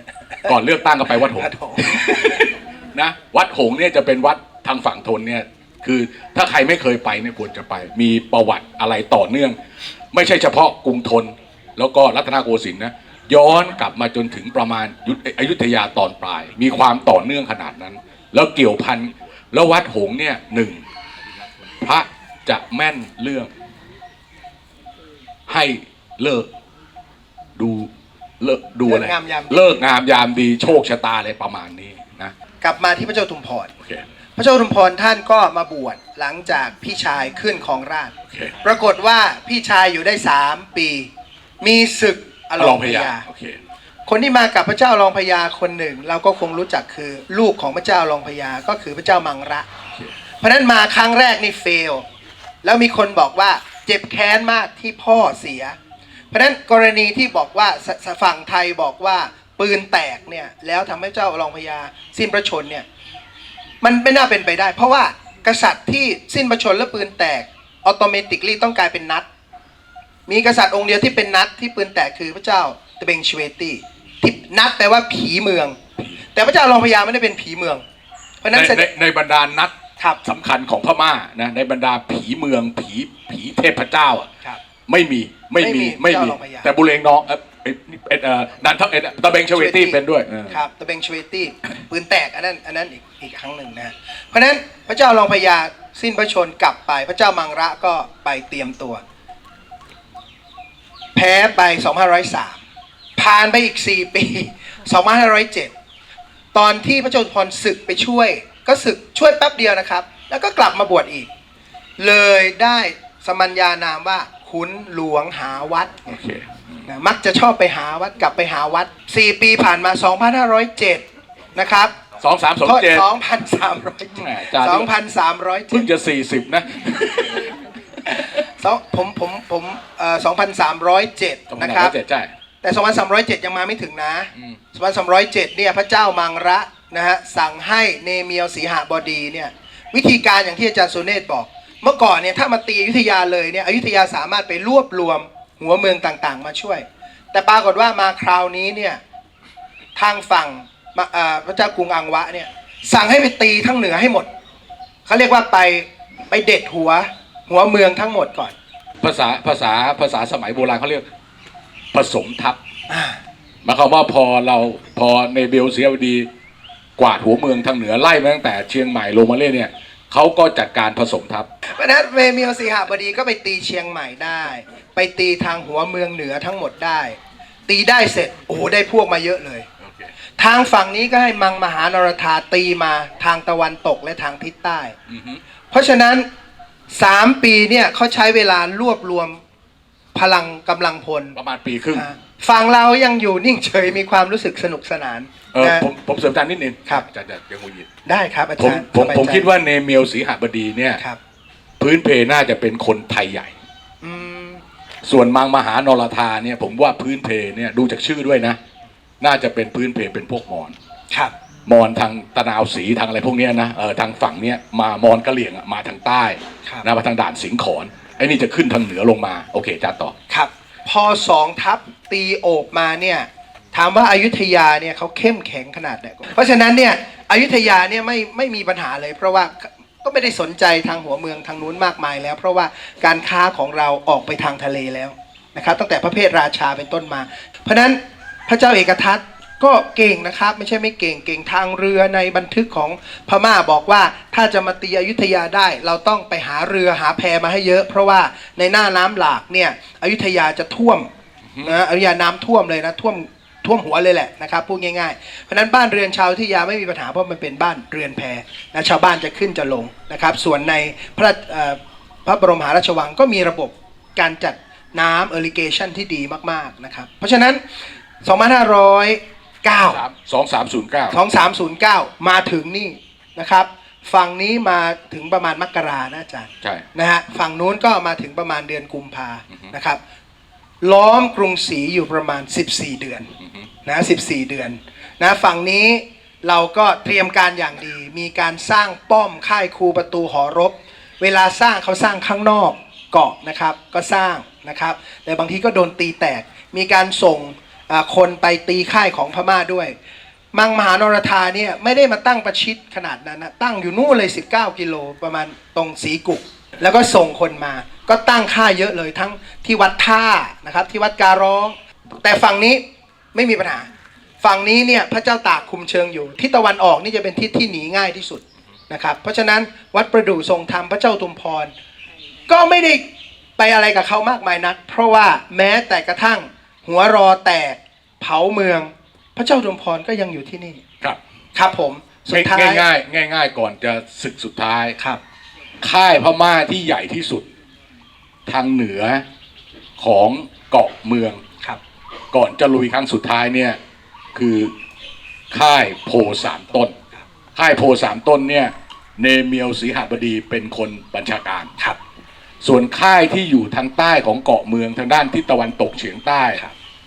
ก่อนเลือกตั้งก็ไปวัดหงส์วัดหงส์นะวัดหงส์เนี่ยจะเป็นวัดทางฝั่งทนเนี่ยคือถ้าใครไม่เคยไปเนี่ยควรจะไป มีประวัติอะไรต่อเนื่อง ไม่ใช่เฉพาะกรุงธนแล้วก็รัตนโกสินทร์นะย้อนกลับมาจนถึงประมาณยุทธอยุธยาตอนปลาย มีความต่อเนื่องขนาดนั้น แล้วเกี่ยวพันแล้ววัดหงส์เนี่ยหนึ่งพระจะแม่นเรื่อง ให้เลิกดูเลิกดูอะไรเลิกงามยามดี เลิกงามยามดีโชคชะตาอะไรประมาณนี้นะกลับมาที่พระเจ้าทุมพร โอเค พระเจ้าอุทุมพรท่านก็มาบวชหลังจากพี่ชายขึ้นของราชย์โอเค ปรากฏว่าพี่ชายอยู่ได้สามปี มีศึกอลองพยาโอเค คนที่มากับพระเจ้าอลองพยาคนหนึ่ง เราก็คงรู้จักคือลูกของพระเจ้าอลองพยาก็คือพระเจ้ามังระโอเคเพราะฉะนั้นมาครั้งแรกนี่เฟล แล้วมีคนบอกว่าเจ็บแค้นมากที่พ่อเสีย เพราะฉะนั้นกรณีที่บอกว่าสสฝั่งไทยบอกว่าปืนแตกเนี่ยแล้วทำให้เจ้ารองพญาสิ้นพระชนม์เนี่ยมันไม่น่าเป็นไปได้ เพราะว่ากษัตริย์ที่สิ้นพระชนม์และปืนแตกออโตเมติกลีต้องกลายเป็นนัด มีกษัตริย์องค์เดียวที่เป็นนัดที่ปืนแตกคือพระเจ้าตะเบงชเวตี ที่นัดแปลว่าผีเมือง แต่พระเจ้ารองพญาไม่ได้เป็นผีเมือง เพราะฉะในนั้นแสดในงในบรรดานัดครับ สำคัญของพม่านะในบรรดาผีเมืองผีผีเทพเจ้าอะครับ ไม่มีไม่มีไม่ไม่มีมีเจ้าหลวงพญา แต่บุเรงน้องเอ่อเอ่อเอ่อเอ่อนันทเอ่อตะเบงชเวตี้เป็นด้วยเออ ครับตะเบงชเวตี้ปืนแตกอันนั้นอันนั้นอีกอีกครั้งหนึ่งนะเพราะฉะนั้นพระเจ้ารองพญาสิ้นพระชนม์กลับไป พระเจ้ามังระก็ไปเตรียมตัว แพ้ไป 2503 ผ่านไปอีก 4 ปี 2507 ตอนที่พระเจ้าจุฬาภรณ์ศึกไปช่วย ก็ศึกช่วยแป๊บเดียวนะครับ แล้วก็กลับมาบวชอีก เลยได้สมัญญานามว่าขุนหลวงหาวัดโอเคนะมักจะชอบไปหาวัดกลับไปหาวัด 4 ปีผ่านมา 2507 นะครับสองสามสองเจ็ดแหม่อาจารย์2,307เพิ่งจะสี่สิบนะสองผมผมผมเอ่อ2,307นะครับเจ็ดใช่ แต่2,307 ยังมาไม่ถึงนะอืม2,307เนี่ยพระเจ้ามังระนะฮะสั่งให้เนเมียวสีหบดีเนี่ยวิธีการอย่างที่อาจารย์สุเนศบอก เมื่อก่อนเนี่ยถ้ามาตีอยุธยาเลยเนี่ยอยุธยาสามารถไปรวบรวมหัวเมืองต่างๆ มาช่วย แต่ปรากฏว่ามาคราวนี้เนี่ยทางฝั่งมาเอ่อพระเจ้ากรุงอังวะเนี่ยสั่งให้ไปตีทั้งเหนือให้หมดเขาเรียกว่าไปไปเด็ดหัวหัวเมืองทั้งหมดก่อน ภาษาภาษาภาษาสมัยโบราณเขาเรียก ผสมทัพอ่าหมายความว่าพอเราพอในเบลเซียวดีกวาดหัวเมืองทางเหนือไล่มาตั้งแต่เชียงใหม่ลงมาเล่เนี่ยเขาก็จัดการผสมทัพเพราะฉะนั้นเวเมียวสีหบดีก็ไปตีเชียงใหม่ได้ ไปตีทางหัวเมืองเหนือทั้งหมดได้ ตีได้เสร็จโอ้โหได้พวกมาเยอะเลย ทางฝั่งนี้ก็ให้มังมหานรธาตีมาทางตะวันตกและทางทิศใต้อือฮึเพราะฉะนั้นสามปีเนี่ยเขาใช้เวลารวบรวม พลังกำลังพลประมาณปีครึ่ง อ่าฝั่งเรายังอยู่นิ่งเฉยมีความรู้สึกสนุกสนานเออนะ ผมผมเสริมจานนิดนึงครับจะจะยังงูยินได้ครับอาผมจารย์ผมสบยผมใจคิดว่าเนเมียวสีหบดีเนี่ย ครับพื้นเพน่าจะเป็นคนไทยใหญ่ อืมส่วนมังมหานรธาเนี่ย ผมว่าพื้นเพเนี่ยดูจากชื่อด้วยนะ น่าจะเป็นพื้นเพเป็นพวกมอญครับ มอญทางตะนาวสีทางอะไรพวกเนี้ยนะเออทางฝั่งเนี้ยมามอญกะเหลี่ยงอะมาทางใต้ครับ นะมาทางด่านสิงขอน ไอ้นี่จะขึ้นทางเหนือลงมา โอเคจ้าต่อ ครับ พอสองทัพตีโอบมาเนี่ยถามว่าอายุทยาเนี่ยเขาเข้มแข็งขนาดไหนเพราะฉะนั้นเนี่ยอยุธยาเนี่ยไม่ไม่มีปัญหาเลย เพราะว่าก็ไม่ได้สนใจทางหัวเมืองทางนู้นมากมายแล้ว เพราะว่าการค้าของเราออกไปทางทะเลแล้วนะครับตั้งแต่พระเพทราชาเป็นต้นมา เพราะฉะนั้นพระเจ้าเอกทัต ก็เก่งนะครับ ไม่ใช่ไม่เก่งเก่งทางเรือในบันทึกของพม่าบอกว่าถ้าจะมาตีอยุธยาได้ เราต้องไปหาเรือหาแพมาให้เยอะ เพราะว่าในหน้าน้ำหลากเนี่ยอยุธยาจะท่วมนะอยุธยาน้ำท่วมเลยนะท่วมท่วมหัวเลยแหละนะครับพูดง่ายๆ เพราะฉะนั้นบ้านเรือนชาวอยุธยาไม่มีปัญหาเพราะมันเป็นบ้านเรือนแพนะชาวบ้านจะขึ้นจะลงนะครับ ส่วนในพระเอ่อพระบรมมหาราชวังก็มีระบบการจัดน้ำเอริเกชันที่ดีมากๆนะครับ เพราะฉะนั้น 2509สองสามศูนย์เก้า2309มาถึงนี่นะครับ ฝั่งนี้มาถึงประมาณมกรานะอาจารย์ใช่ นะฮะฝั่งนู้นก็มาถึงประมาณเดือนกุมภาอือฮึ นะครับ ล้อมกรุงศรีอยู่ประมาณ 14 เดือน อือฮึ นะ14 เดือนนะฝั่งนี้เราก็เตรียมการอย่างดี มีการสร้างป้อมค่ายคูประตูหอรบ เวลาสร้างเขาสร้างข้างนอกเกาะนะครับ ก็สร้างนะครับ แต่บางทีก็โดนตีแตก มีการส่งอ่า คนไปตีค่ายของพม่าด้วย มังมหานรธาเนี่ยไม่ได้มาตั้งประชิดขนาดนั้นนะตั้งอยู่นู่นเลย 19 กิโลประมาณตรงสีกุก แล้วก็ส่งคนมา ก็ตั้งค่ายเยอะเลยทั้งที่วัดท่านะครับที่วัดการร้อง แต่ฝั่งนี้ไม่มีปัญหา ฝั่งนี้เนี่ยพระเจ้าตากคุมเชิงอยู่ทิศตะวันออกนี่จะเป็นทิศที่หนีง่ายที่สุดนะครับเพราะฉะนั้นวัดประดู่ทรงธรรมพระเจ้าตุมพร ก็ไม่ได้ไปอะไรกับเขามากมายนัก เพราะว่าแม้แต่กระทั่ง หัวรอแตกเผาเมือง พระเจ้าตุมพรก็ยังอยู่ที่นี่ ครับ ครับผมสุดท้ายง่ายง่ายๆง่ายๆก่อนจะศึกสุดท้ายครับ ค่ายพม่าที่ใหญ่ที่สุด ทางเหนือของเกาะเมืองครับ ก่อนจะลุยครั้งสุดท้ายเนี่ย คือค่ายโพสามต้น ค่ายโพสามต้นเนี่ย เนเมียวศรีหบดีเป็นคนบัญชาการครับ ส่วนค่ายที่อยู่ทางใต้ของเกาะเมืองทางด้านทิศตะวันตกเฉียงใต้ครับ